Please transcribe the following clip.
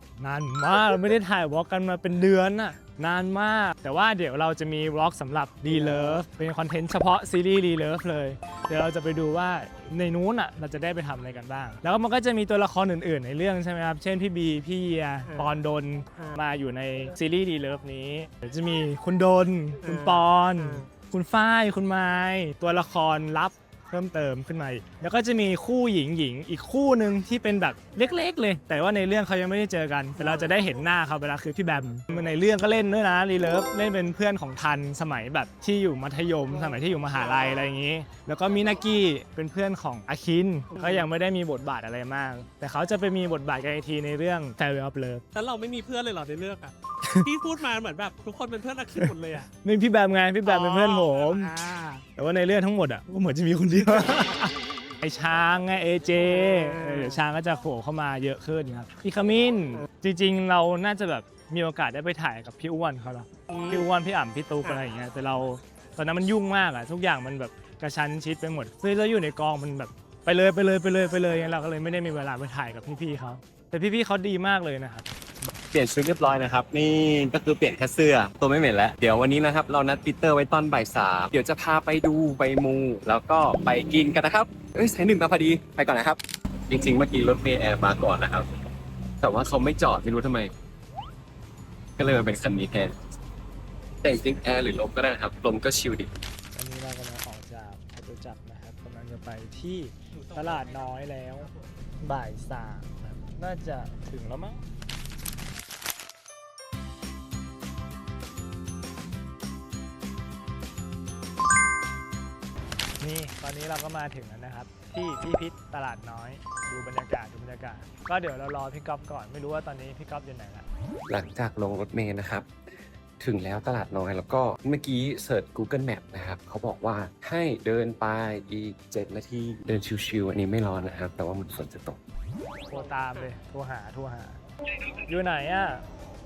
นานมากเราไม่ได้ถ่ายวอล์กกันมาเป็นเดือนน่ะนานมาก แต่ว่าเดี๋ยวเราจะมีวอล์กสำหรับ d ีเลิฟเป็นคอนเทนต์เฉพาะซีรีส์ d ีเลิฟเลย เดี๋ยวเราจะไปดูว่าในนู้นอะเราจะได้ไปทำอะไรกันบ้าง แล้วก็มันก็จะมีตัวละครอื่น ๆ ในเรื่องใช่ไหมครับ เช่นพี่บีพี่เยียเออปอนดนเออมาอยู่ในซีรีส์ d ีเลิฟนี้เดี๋ยวจะมีคุณดนคุณเออปอนเออคุณฝ้ายคุณไม้ตัวละครลับ เพิ่มเติมขึ้นมาอีกแล้วก็จะมีคู่หญิงหญิงอีกคู่หนึ่งที่เป็นแบบเล็ก ๆ เลย แต่ว่าในเรื่องเขายังไม่ได้เจอกัน แต่เราจะได้เห็นหน้าเขาเวลาคือพี่แบมในเรื่องก็เล่นด้วยนะรีเลิฟเล่นเป็นเพื่อนของทันสมัยแบบที่อยู่มัธยม สมัยที่อยู่มหาลัยอะไรอย่างนี้ แล้วก็มินากิเป็นเพื่อนของอาคินก็ยังไม่ได้มีบทบาทอะไรมาก แต่เขาจะไปมีบทบาทกันอีกทีในเรื่อง Farewell of Love แล้วเราไม่มีเพื่อนเลยเหรอในเรื่องอะ ที่พูดมาเหมือนแบบทุกคนเป็นเพื่อนอาคิดหมดเลยอะนี่พี่แบมไงพี่แบมเป็นเพื่อนผม อ่าแต่ว่าในเรื่องทั้งหมดอะก็เหมือนจะมีคนเดียว ไอช้างไงเอเจเดี๋ยวช้างก็จะโผล่เข้ามาเยอะขึ้นครับพี่ขมิ้นจริงๆ เราน่าจะแบบมีโอกาสได้ไปถ่ายกับพี่อ้วนเขาแล้วพี่อ้วนพี่อ่ำพี่ตุ๊กอะไรอย่างเงี้ยแต่เราตอนนั้นมันยุ่งมากอะทุกอย่างมันแบบกระชั้นชิดไปหมดคือเราอยู่ในกองมันแบบไปเลยไปเลยไปเลยไปเลยงั้นเราก็เลยไม่ได้มีเวลาไปถ่ายกับพี่ๆเขาแต่พี่ๆเขาดีมากเลยนะครับเปลี่ยนชุดเรียบร้อยนะครับ นี่ก็คือเปลี่ยนแค่เสื้อ ตัวไม่เหม็นแล้ว เดี๋ยววันนี้นะครับ เรานัดปีเตอร์ไว้ตอนบ่ายสามเดี๋ยวจะพาไปดูไปมู แล้วก็ไปกินกันนะครับ เอ้ยสายหนึ่งมาพอดีไปก่อนนะครับ จริงๆเมื่อกี้รถเมล์แอร์มาก่อนนะครับ แต่ว่าเขาไม่จอดไม่รู้ทำไม ก็เลยมาเป็นคันนี้แทนแต่จริงแอร์หรือลมก็ได้นะครับลมก็ชิลดีวันนี้เรากำลังออกจากจตุจักรนะครับกำลังจะไปที่ตลาดน้อยแล้ว บ่ายสามครับน่าจะถึงแล้วมั้ง นี่ตอนนี้เราก็มาถึงแล้วนะครับ ที่พี่พิษตลาดน้อย ดูบรรยากาศดูบรรยากาศ ก็เดี๋ยวเรารอพี่ก๊อฟก่อนไม่รู้ว่าตอนนี้พี่ก๊อฟอยู่ไหนละหลังจากลงรถเมล์นะครับ ถึงแล้วตลาดน้อยแล้วก็เมื่อกี้เสิร์ช Google Map นะครับเขาบอกว่าให้เดินไปอีก 7 นาทีเดินชิวๆอันนี้ไม่ร้อนนะครับ แต่ว่ามันฝนจะตกโทรตามเลยโทรหาโทรหา อยู่ไหนอะ